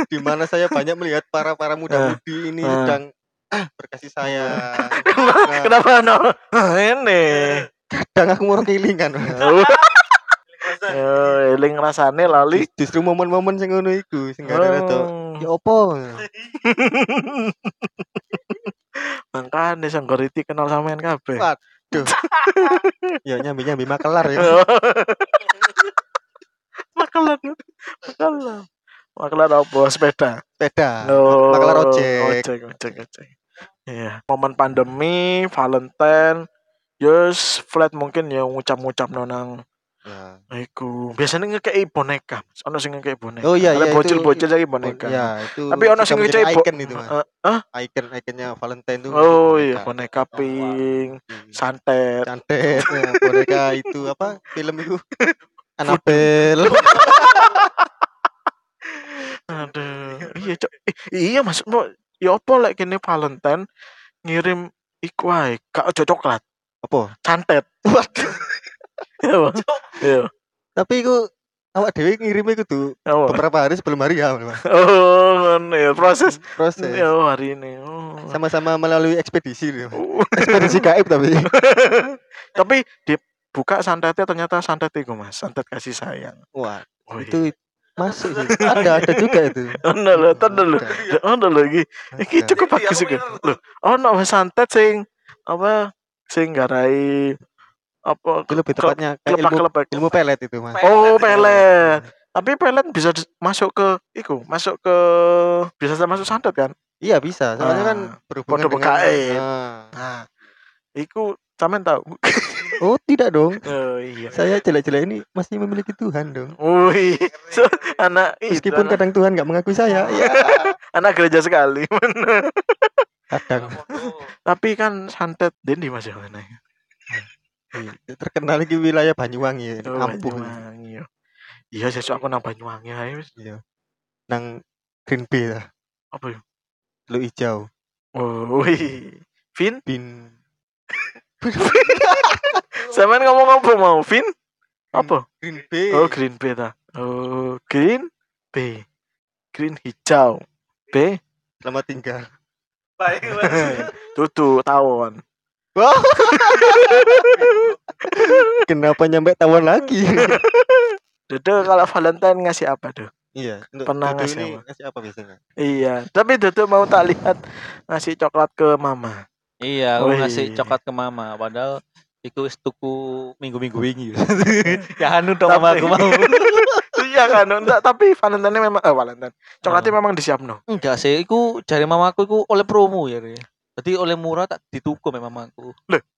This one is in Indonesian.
di mana saya banyak melihat para para muda-mudi ini Eh. sedang berkasih sayang. Nah, Kenapa no? Ini. kadang aku mau kelingan. Eh, eling rasane lali. Justru momen-momen sing ngono iku sing gara to. Oh. Ya opo? Makanya Sanggoriti kenal sampean kabeh. Wah. Duh. ya nyambi-nyambi makelar ya. Makelar. Makelar. Makelar apa? Sepeda. Sepeda. Oh, Makelar ojek. Ojek, ojek, ojek. Iya, momen pandemi, Valentine, Yes, flat mungkin ya ngucap-ngucap nang Ya. iku. Biasanya ngekei boneka. Ono sing ngekei boneka. Oh iya iya bocil-bocil lagi boneka. Ya, itu. Tapi ono sing bo- icon itu, Mas. Eh, ah? Icon iconnya Valentine tuh. Oh iya, boneka pink, santet. Cantet, ya, boneka itu apa? Film itu Annabelle. Aduh, iya cok. Eh, iya mas, mau ya apa lek kene Valentine ngirim iku ae, gak ojo coklat, apa? santet. Waduh. Iya. Iya. Tapi itu awak dewi ngirimnya itu tuh Apa? beberapa hari sebelum hari ya. Oh, ngono ya proses. Proses. Ya hari ini. Oh. Sama-sama melalui ekspedisi. Oh. Ekspedisi gaib tapi. Tapi di buka santetnya ternyata santet itu mas santet kasih sayang Wah, Wih. itu masuk sih. Ada ada juga itu. ono lho tenan lho Ada, ono lho iki iki ada. cukup bagus iki lho ono mas santet sing apa sing garai apa Itu lebih tepatnya kayak ilmu ilmu pelet itu, Mas. oh pelet tapi pelet bisa masuk ke iku masuk ke bisa masuk santet kan Iya bisa, soalnya kan Ah, berhubungan dengan. Ah. nah iku sampean tahu Oh, tidak dong. oh iya Saya jelek-jelek ini masih memiliki Tuhan dong. Wih, so, anak itu, Meskipun anak, kadang Tuhan nggak mengakui saya, ya anak gereja sekali. kadang Tapi kan santet Dendi Mas yang mana? Iya, terkenal lagi wilayah Banyuwangi ya, Oh, Ampung. Banyuwangi, yo. Iya, sesuk aku nang Banyuwangi ae wis. Iya. Nang Green Bay lah, Apa yo? lu hijau. Oh, wih. Vin, Bin sampean ngomong apa mau? Vin? Apa? Green Bay. Oh, Green Bay ta. Oh, Green Bay. Green hijau. B Selamat tinggal. tutu tawon. Wah. Kenapa nyampe tawon lagi? Dodo kalau Valentine ngasih apa tuh? iya, untuk Pernah Dodo ngasih ini apa? ngasih apa biasanya? Iya, tapi Dodo mau tak lihat ngasih coklat ke mama. Iya, aku Wih. ngasih coklat ke mama padahal iku wis tuku minggu-minggu wingi. ya anu dong Tapi- aku mau. iya kan, enggak, tapi Valentine memang eh Valentine. Coklatnya memang disiapno. Enggak sih, iku jari mamaku iku oleh promo ya. Jadi oleh murah tak dituku sama mamaku.